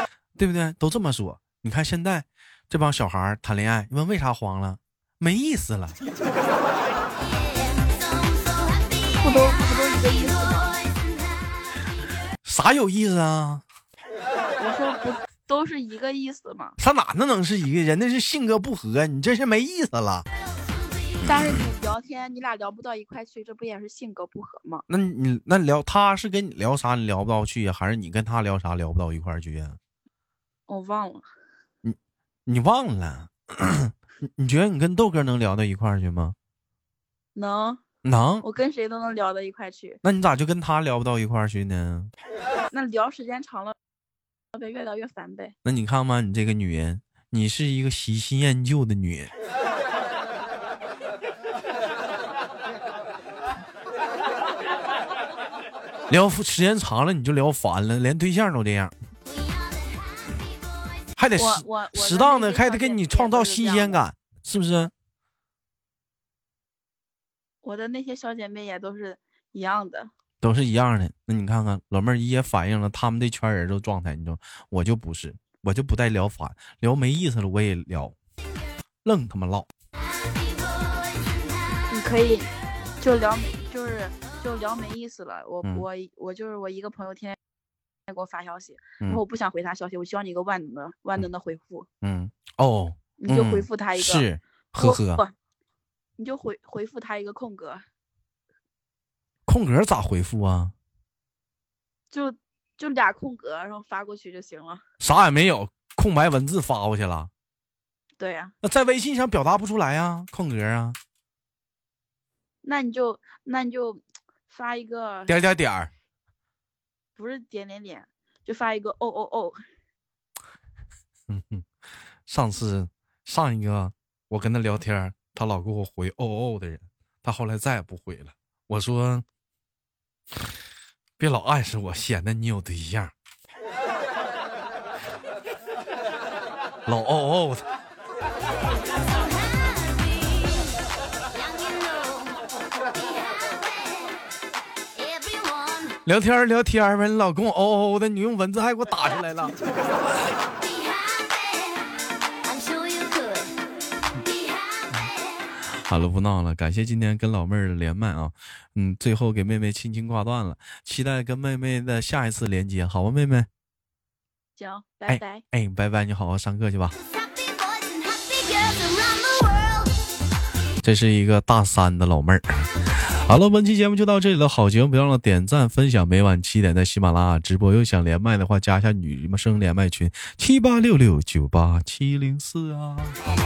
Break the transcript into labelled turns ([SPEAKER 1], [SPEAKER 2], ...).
[SPEAKER 1] 对不对？都这么说。你看现在这帮小孩儿谈恋爱，问为啥黄了？没意思了。
[SPEAKER 2] 不都不都一个意思吗？
[SPEAKER 1] 啥有意思啊？
[SPEAKER 2] 我说不都是一个意思吗？
[SPEAKER 1] 他哪那能是一个人？那是性格不合，你这是没意思了。
[SPEAKER 2] 但是你聊天，你俩聊不到一块去，这不也是性格不合吗？
[SPEAKER 1] 那你那聊他是跟你聊啥你聊不到去呀，还是你跟他聊啥聊不到一块儿去呀？
[SPEAKER 2] 我忘了，
[SPEAKER 1] 你忘了？ 你你觉得你跟豆哥能聊到一块儿去吗？
[SPEAKER 2] 能，
[SPEAKER 1] 能？
[SPEAKER 2] 我跟谁都能聊到一块去。
[SPEAKER 1] 那你咋就跟他聊不到一块儿去呢？
[SPEAKER 2] 那聊时间长了，呗，越聊越烦呗。
[SPEAKER 1] 那你看吧，你这个女人，你是一个喜新厌旧的女人。聊时间长了你就聊烦了，连对象都这样，还哎得适
[SPEAKER 2] 我我我
[SPEAKER 1] 适当
[SPEAKER 2] 的
[SPEAKER 1] 的
[SPEAKER 2] 那个
[SPEAKER 1] 还得
[SPEAKER 2] 小
[SPEAKER 1] 给
[SPEAKER 2] 姐
[SPEAKER 1] 你
[SPEAKER 2] 姐
[SPEAKER 1] 创
[SPEAKER 2] 都
[SPEAKER 1] 造
[SPEAKER 2] 是
[SPEAKER 1] 新
[SPEAKER 2] 这样
[SPEAKER 1] 鲜
[SPEAKER 2] 的
[SPEAKER 1] 感，是不是？
[SPEAKER 2] 我的那些小姐妹也都是一样的，
[SPEAKER 1] 都是一样的。那你看看老妹儿一也反映了他们这圈人的状态，你说我就不是，我就不带聊烦，聊没意思了我也聊，愣他妈唠。
[SPEAKER 2] 你可以就聊，就是就聊没意思了。我、
[SPEAKER 1] 嗯
[SPEAKER 2] 我我就是我一个朋友天天给我发消息，
[SPEAKER 1] 嗯
[SPEAKER 2] 然后我不想回他消息，我需要你一个万能的万能的回复，
[SPEAKER 1] 嗯，哦，
[SPEAKER 2] 你就回
[SPEAKER 1] 嗯
[SPEAKER 2] 复他一个、
[SPEAKER 1] 是，呵呵，
[SPEAKER 2] 不，你就回回复他一个空格，
[SPEAKER 1] 空格咋回复啊？
[SPEAKER 2] 就就俩空格，然后发过去就行了。
[SPEAKER 1] 啥也没有，空白文字发过去了。
[SPEAKER 2] 对啊呀、
[SPEAKER 1] 那在微信上表达不出来啊，空格啊，
[SPEAKER 2] 那你就那你就发一个
[SPEAKER 1] 点儿点儿点儿，
[SPEAKER 2] 不是点点点，就发一个哦哦哦，
[SPEAKER 1] 嗯哼， 上次上一个我跟她聊天儿，她老给我回哦哦的人，她后来再也不回了。我说，别老暗示我，显得你有对象。老哦哦的，聊天儿聊天儿呗，你老跟我哦哦的，你用文字还给我打出来了。好了，不闹了，感谢今天跟老妹儿的连麦啊，嗯，最后给妹妹轻轻挂断了，期待跟妹妹的下一次连接，好吧，啊妹妹，
[SPEAKER 2] 行，拜拜。
[SPEAKER 1] 哎，拜拜，你好好上课去吧。这是一个大三的老妹儿。好了，本期节目就到这里了。好节目，别忘了点赞分享。每晚七点在喜马拉雅直播。有想连麦的话，加一下女生连麦群七八六六九八七零四啊。